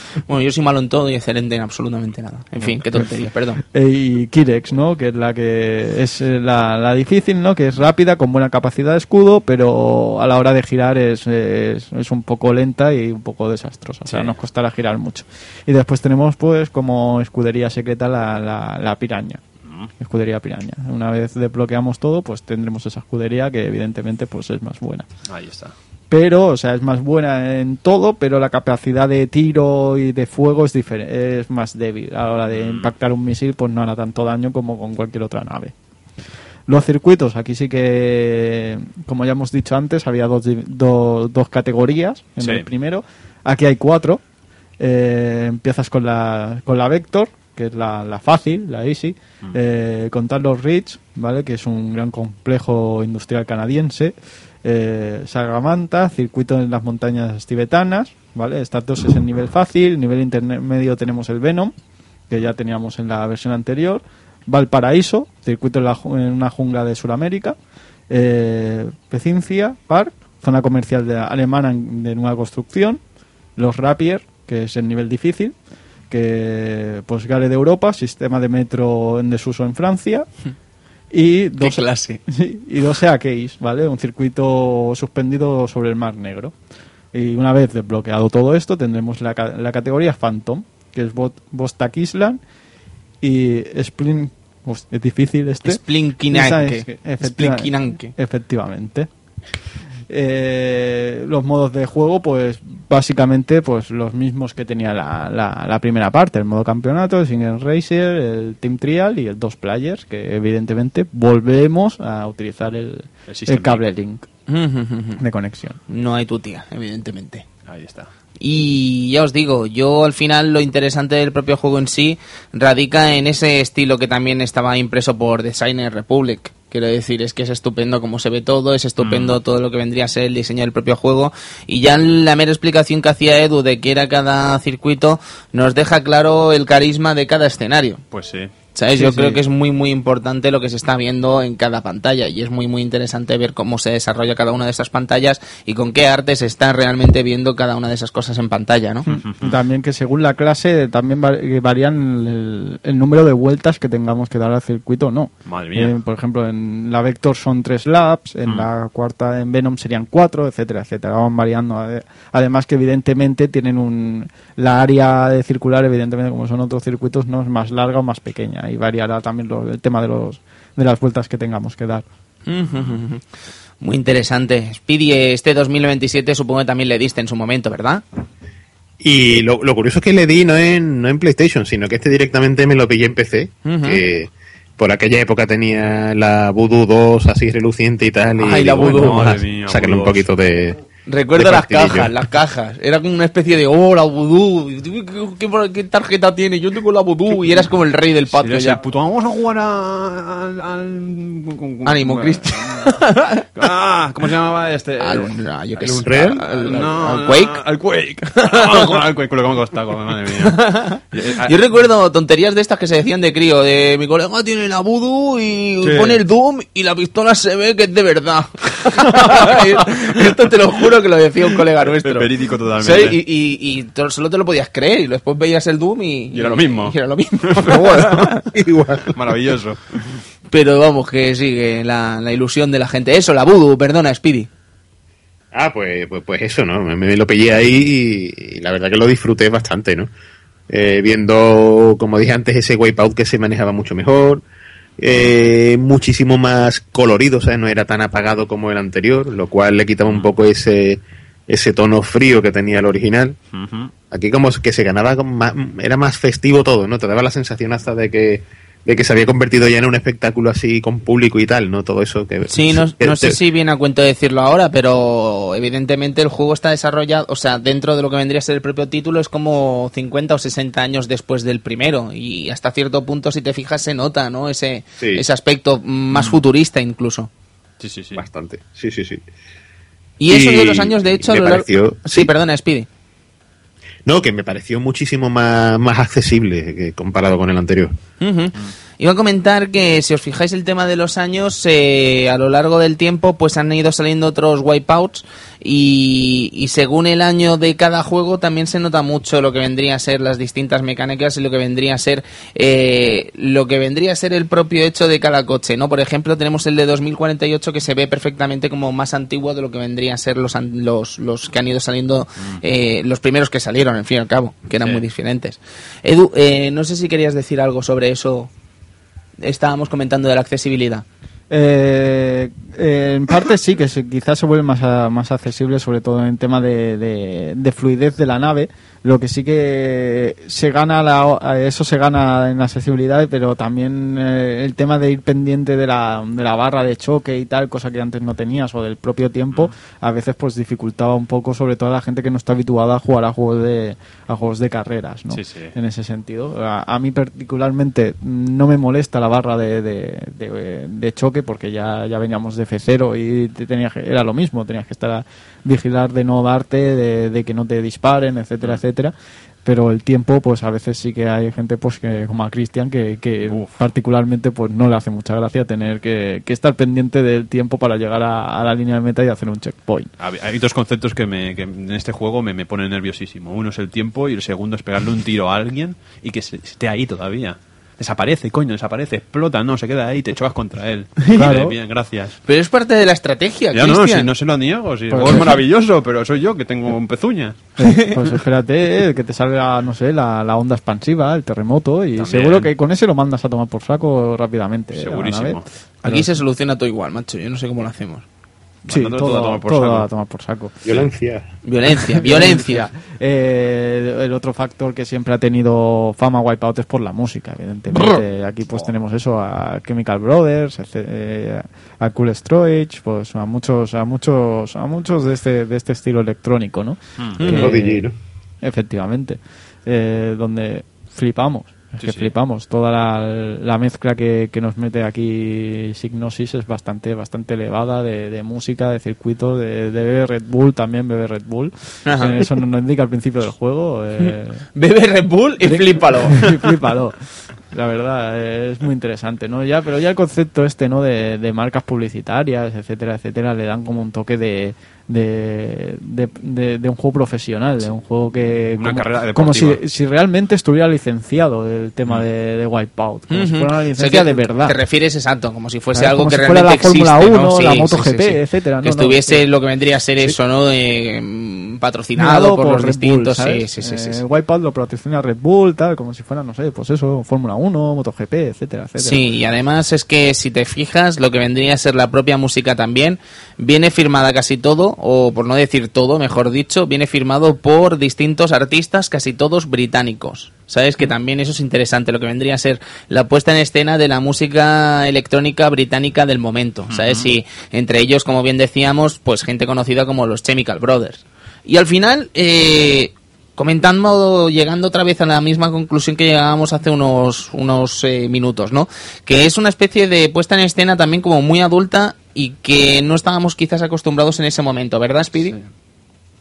Bueno, yo soy malo en todo y excelente en absolutamente nada. En fin, qué tontería, perdón. Eh, Y Kirex, ¿no? Que es la que es eh, la, la difícil, ¿no? Que es rápida, con buena capacidad de escudo, pero a la hora de girar es, es, es un poco lenta y un poco desastrosa. O sea, Sí. nos costará girar mucho. Y después tenemos, pues, como escudería secreta la, la, la piraña. Escudería piraña. Una vez desbloqueamos todo, pues tendremos esa escudería que evidentemente pues es más buena Ahí está. pero o sea es más buena en todo pero la capacidad de tiro y de fuego es diferente es más débil a la hora de impactar un misil pues no hará tanto daño como con cualquier otra nave los circuitos aquí sí que como ya hemos dicho antes había dos, do- dos categorías en Sí. el primero aquí hay cuatro Eh, empiezas con la con la vector que es la, la fácil la easy eh, con Talos Ridge vale que es un gran complejo industrial canadiense eh, Sagamanta, circuito en las montañas tibetanas, ¿vale? Estas dos es el nivel fácil, nivel intermedio tenemos el Venom, que ya teníamos en la versión anterior, Valparaíso, circuito en, la en una jungla de Sudamérica, eh, Pecincia, Park, zona comercial de, alemana de nueva construcción, los Rapier, que es el nivel difícil, que pues Gale de Europa, sistema de metro en desuso en Francia, y dos, clase. Y 12 a Case, ¿vale? Un circuito suspendido sobre el Mar Negro. Y una vez desbloqueado todo esto, tendremos la, la categoría Phantom, que es Bot- Island y Splin... Ust, es difícil este. Splinkinanke. Splinkinanke. Efectivamente. Eh, los modos de juego, pues básicamente pues los mismos que tenía la, la, la primera parte, el modo campeonato, el single racer, el team trial y el dos players, que evidentemente volvemos a utilizar el, El el, System cable link de conexión. No hay tu tía, evidentemente. Ahí está. Y ya os digo, yo al final lo interesante del propio juego en sí radica en ese estilo que también estaba impreso por Designer Republic. Quiero decir, es que es estupendo como se ve todo, es estupendo todo lo que vendría a ser el diseño del propio juego. Y ya la mera explicación que hacía Edu de que era cada circuito nos deja claro el carisma de cada escenario. Pues sí. ¿Sabes? Sí, Yo sí. creo que es muy, muy importante lo que se está viendo en cada pantalla y es muy, muy interesante ver cómo se desarrolla cada una de estas pantallas y con qué arte se está realmente viendo cada una de esas cosas en pantalla, ¿no? También que según la clase también va- que varían el, el número de vueltas que tengamos que dar al circuito o no. Madre mía. Eh, por ejemplo, en la Vector son tres laps, en la cuarta en Venom serían cuatro, etcétera, etcétera. Van variando. Ade- Además que evidentemente tienen un... La área de circular, evidentemente, como son otros circuitos, no es más larga o más pequeña. Y variará también lo- el tema de, los, de las vueltas que tengamos que dar. Muy interesante. Speedy, este 2027 supongo que también le diste en su momento, ¿verdad? Y lo, lo curioso es que le di no en, no en PlayStation, sino que este directamente me lo pillé en PC. Que por aquella época tenía la Voodoo 2 así reluciente y tal. Y Ay, la digo, Voodoo, bueno, vamos a madre mía, sacarle un Voodoo 2. poquito de. Recuerdo las cajas, las cajas. Era como una especie de, oh, la vudú. ¿Qué, tarjeta tiene? Yo tengo la vudú. Y eras como el rey del patio ya. el puto, vamos a jugar a- al... al- Ánimo. Ah, ¿cómo se llamaba este? Al- no, yo qué ¿El sé. Unreal? Al- no, al Quake. Al Quake. Al Quake, con lo que me madre mía. Yo recuerdo tonterías de estas que se decían de crío, de mi colega tiene la voodoo y Sí. pone el Doom y la pistola se ve que es de verdad. Esto te lo juro que lo decía un colega nuestro. Verídico totalmente. Sí, y, y, solo te lo podías creer y después veías el Doom y... Y era lo mismo. Y era lo mismo. Pero bueno. Igual. Maravilloso. Pero vamos, que sigue la, la ilusión de la gente. Eso, la voodoo, perdona, Speedy. Ah, pues, pues, pues eso, ¿no? Me, me lo pillé ahí y, y la verdad que lo disfruté bastante, ¿no? Eh, viendo, como dije antes, ese Wipeout que se manejaba mucho mejor, eh, muchísimo más colorido, o sea, no era tan apagado como el anterior, lo cual le quitaba un poco ese, ese tono frío que tenía el original. Aquí como que se ganaba, más- era más festivo todo, ¿no? Te daba la sensación hasta de que, de que se había convertido ya en un espectáculo así con público y tal, ¿no? Todo eso que... Sí, no, que no sé te- si viene a cuento decirlo ahora, pero evidentemente el juego está desarrollado, o sea, dentro de lo que vendría a ser el propio título, es como 50 o 60 años después del primero. Y hasta cierto punto, si te fijas, se nota, ¿no? Ese, Sí. ese aspecto más futurista incluso. Sí, sí, sí. Bastante, sí, sí, sí. Y eso Y de los años, de hecho, me lo pareció- Sí, sí. perdona, Speedy. No, que me pareció muchísimo más, más accesible que comparado con el anterior. Iba a comentar que si os fijáis el tema de los años, eh, a lo largo del tiempo pues han ido saliendo otros wipeouts y, y según el año de cada juego también se nota mucho lo que vendría a ser las distintas mecánicas y lo que vendría a ser eh, lo que vendría a ser el propio hecho de cada coche, ¿no? Por ejemplo, tenemos el de 2048 que se ve perfectamente como más antiguo de lo que vendría a ser los, los, los que han ido saliendo, eh, los primeros que salieron, en fin y al cabo, que eran Sí. muy diferentes. Edu, eh, no sé si querías decir algo sobre eso. Estábamos comentando de la accesibilidad. Eh, eh, en parte sí, que se- quizás se vuelve más, a- más accesible, sobre todo en tema de, de- de fluidez de la nave. Lo que sí que se gana, la, eso se gana en accesibilidad, pero también eh, el tema de ir pendiente de la, de la barra de choque y tal, cosa que antes no tenías, o del propio tiempo, a veces pues dificultaba un poco, sobre todo a la gente que no está habituada a jugar a juegos de, a juegos de carreras, ¿no? Sí, sí. en ese sentido. A, a mí particularmente no me molesta la barra de- de choque porque ya, ya veníamos de F0 y te tenías que- era lo mismo, tenías que estar a vigilar de no darte, de, de que no te disparen, etcétera, etcétera. Pero el tiempo, pues a veces sí que hay gente pues que como a Cristian que, que particularmente pues no le hace mucha gracia tener que, que estar pendiente del tiempo para llegar a, a la línea de meta y hacer un checkpoint. Hay dos conceptos que, me, que en este juego me, me ponen nerviosísimo. Uno es el tiempo y el segundo es pegarle un tiro a alguien y que se- esté ahí todavía. Desaparece, coño, desaparece, explota, no, se queda ahí, te chocas contra él. Claro. Vale, bien, gracias. Pero es parte de la estrategia, Ya no, si no se lo niego, si el Pues juego es maravilloso, pero soy yo que tengo un pezuña. Eh, Pues espérate eh, que te salga, no sé, la, la onda expansiva, el terremoto, y También. seguro que con ese lo mandas a tomar por saco rápidamente. Segurísimo. Aquí se soluciona todo igual, macho. Yo no sé cómo lo hacemos. Sí, todo, todo a tomar por todo saco. a tomar por saco. Violencia. Violencia, violencia. Eh, el otro factor que siempre ha tenido fama Wipeout es por la música, evidentemente. Aquí pues tenemos eso a Chemical Brothers, etc., eh, a Cool Storage, pues a muchos, a muchos, a muchos de este, de este estilo electrónico, ¿no? Que- Prodigy, ¿no? Efectivamente. Eh, donde flipamos. Es Sí, que sí. flipamos. Toda la, la mezcla que, que nos mete aquí Signosis es bastante bastante elevada de, de música, de circuitos, de, de bebe Red Bull, también bebe Red Bull. Ajá. Eso nos lo indica al principio del juego. Eh, Bebe Red Bull y flípalo. y flípalo. La verdad, es muy interesante, ¿no? Ya, pero ya el concepto este, ¿no? De, de marcas publicitarias, etcétera, etcétera, le dan como un toque de, de, de, de- de un juego profesional, de un juego que... Una como, carrera Como si, si realmente estuviera licenciado el tema de, de Wipeout, como si Ujú. fuera una O sea, licencia de verdad. Te refieres exacto, como si fuese algo como que si fuera realmente la Fórmula existe, 1, ¿no? la Sí, MotoGP, sí, sí. etcétera. Que No, no, estuviese sí. lo que vendría a ser eso, ¿no? Eh, mm, patrocinado por, los Bull, distintos. sí, sí, sí, sí, Eh, sí. Wipeout lo patrocina Red Bull, tal, como si fuera, no sé, pues eso, Fórmula 1, MotoGP, etcétera, etcétera. Sí, y además es que si te fijas, lo que vendría a ser la propia música también, viene firmada casi todo, o por no decir todo, mejor dicho, viene firmado por distintos artistas, casi todos británicos. ¿Sabes? Que también eso es interesante, lo que vendría a ser la puesta en escena de la música electrónica británica del momento. ¿Sabes? Y entre ellos, como bien decíamos, pues gente conocida como los Chemical Brothers. Y al final, eh, comentando, llegando otra vez a la misma conclusión que llegábamos hace unos, unos eh, minutos, ¿no? Que es una especie de puesta en escena también como muy adulta y que no estábamos quizás acostumbrados en ese momento, ¿verdad, Speedy?